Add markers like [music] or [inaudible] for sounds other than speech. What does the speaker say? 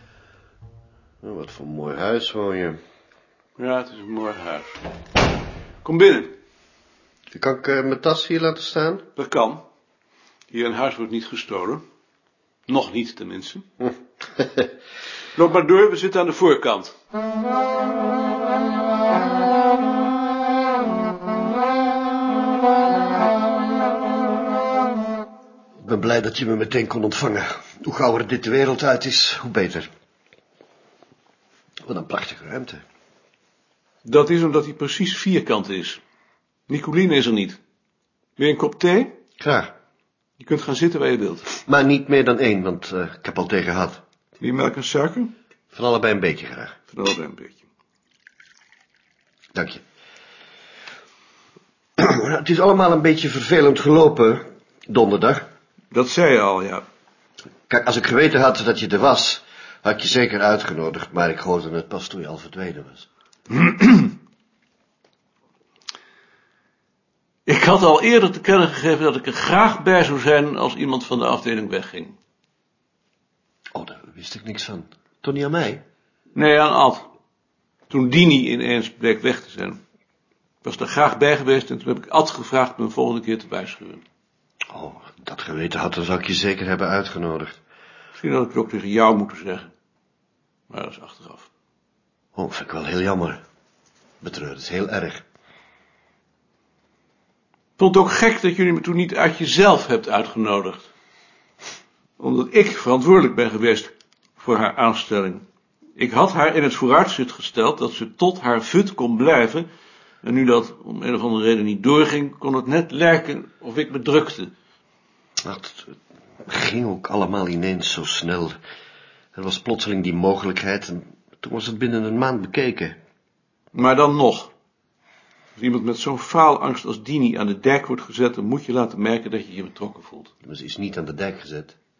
Oh, wat voor mooi huis woon je. Ja, het is een mooi huis. Kom binnen. Kan ik eh, mijn tas hier laten staan? Dat kan. Hier in huis wordt niet gestolen. Nog niet, tenminste. [laughs] Loop maar door, we zitten aan de voorkant. Ik ben blij dat je me meteen kon ontvangen. Hoe gauwer dit de wereld uit is, hoe beter. Wat een prachtige ruimte. Dat is omdat hij precies vierkant is. Nicoline is er niet. Wil je een kop thee? Graag. Je kunt gaan zitten waar je wilt. Maar niet meer dan één, want eh, ik heb al thee gehad. Wil je melk en suiker? Van allebei een beetje graag. Van allebei een beetje. Dank je. [clears throat] Het is allemaal een beetje vervelend gelopen, donderdag. Dat zei je al, ja. Kijk, als ik geweten had dat je er was, had ik je zeker uitgenodigd, maar ik hoorde het pas toen je al verdwenen was. [clears throat] Ik had al eerder te kennen gegeven dat ik er graag bij zou zijn als iemand van de afdeling wegging. Oh, daar wist ik niks van. Toch niet aan mij? Nee, aan Ad. Toen Dini ineens bleek weg te zijn. Ik was er graag bij geweest en toen heb ik Ad gevraagd me een volgende keer te waarschuwen. Oh, dat geweten had, dan zou ik je zeker hebben uitgenodigd. Misschien had ik het ook tegen jou moeten zeggen. Maar dat is achteraf. Oh, vind ik wel heel jammer. Betreur het heel erg. Ik vond het ook gek dat jullie me toen niet uit jezelf hebt uitgenodigd. Omdat ik verantwoordelijk ben geweest voor haar aanstelling. Ik had haar in het vooruitzicht gesteld dat ze tot haar fut kon blijven. En nu dat om een of andere reden niet doorging, kon het net lijken of ik me drukte. Dat ging ook allemaal ineens zo snel. Er was plotseling die mogelijkheid en toen was het binnen een maand bekeken. Maar dan nog. Als iemand met zo'n faalangst als Dini aan de dijk wordt gezet, dan moet je laten merken dat je je betrokken voelt. Maar ze is niet aan de dijk gezet.